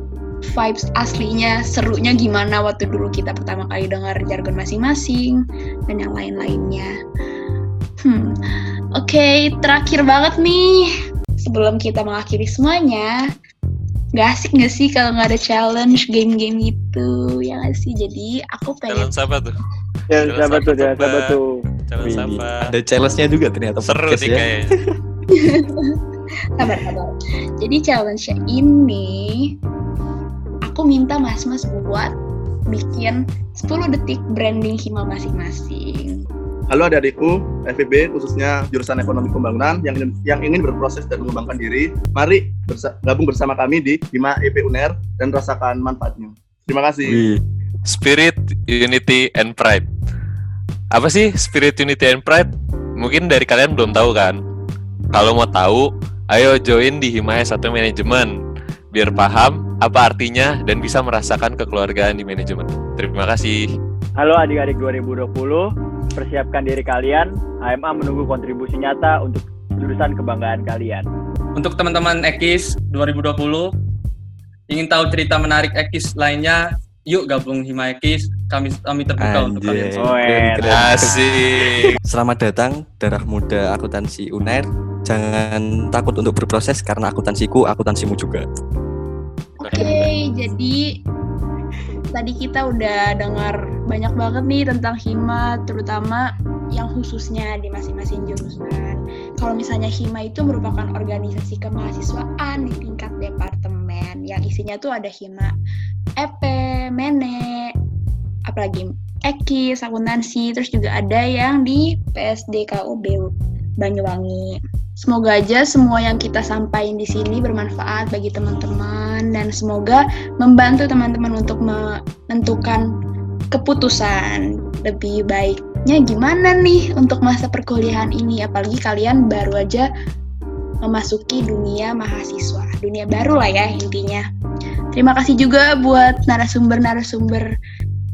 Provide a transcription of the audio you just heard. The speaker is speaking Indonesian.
vibes aslinya, serunya gimana waktu dulu kita pertama kali dengar jargon masing-masing dan yang lain-lainnya. Hmm, oke, okay, terakhir banget nih. Sebelum kita mengakhiri semuanya, nggak asik nggak sih kalau nggak ada challenge game-game itu ya nggak sih? Jadi aku pengen challenge apa tuh? Ya siapa tuh? ya siapa tuh? Challenge apa? Ada challenge-nya juga ternyata seru nih ya. kayaknya. Sabar sabar. Jadi challenge-nya ini aku minta mas-mas buat bikin 10 detik branding hima masing-masing Halo adik-adikku, FEB khususnya jurusan ekonomi pembangunan yang yang ingin berproses dan mengembangkan diri, mari bersa gabung bersama kami di Hima EP UNER dan rasakan manfaatnya. Terima kasih. Wih. Spirit, Unity, and Pride. Apa sih Spirit, Unity, and Pride? Mungkin dari kalian belum tahu kan? Kalau mau tahu, ayo join di Hima S1 Manajemen biar paham apa artinya dan bisa merasakan kekeluargaan di manajemen. Terima kasih. Halo adik-adik 2020, persiapkan diri kalian. HMA menunggu kontribusi nyata untuk jurusan kebanggaan kalian. Untuk teman-teman Ekis 2020, ingin tahu cerita menarik Ekis lainnya, yuk gabung Hima Ekis. Kami kami terbuka Anjay. untuk kalian. Oh, Asik. Selamat datang darah muda akuntansi UNER. Jangan takut untuk berproses karena akuntansiku akuntansimu juga. Oke, okay, jadi tadi kita udah dengar banyak banget nih tentang Hima, terutama yang khususnya di masing-masing jurusan. Kalau misalnya Hima itu merupakan organisasi kemahasiswaan di tingkat departemen yang isinya tuh ada Hima EP, Mene, apalagi Eki, akuntansi, terus juga ada yang di PSDKUB Banyuwangi. Semoga aja semua yang kita sampaikan di sini bermanfaat bagi teman-teman dan semoga membantu teman-teman untuk menentukan keputusan lebih baiknya gimana nih untuk masa perkuliahan ini apalagi kalian baru aja memasuki dunia mahasiswa, dunia baru lah ya intinya. Terima kasih juga buat narasumber-narasumber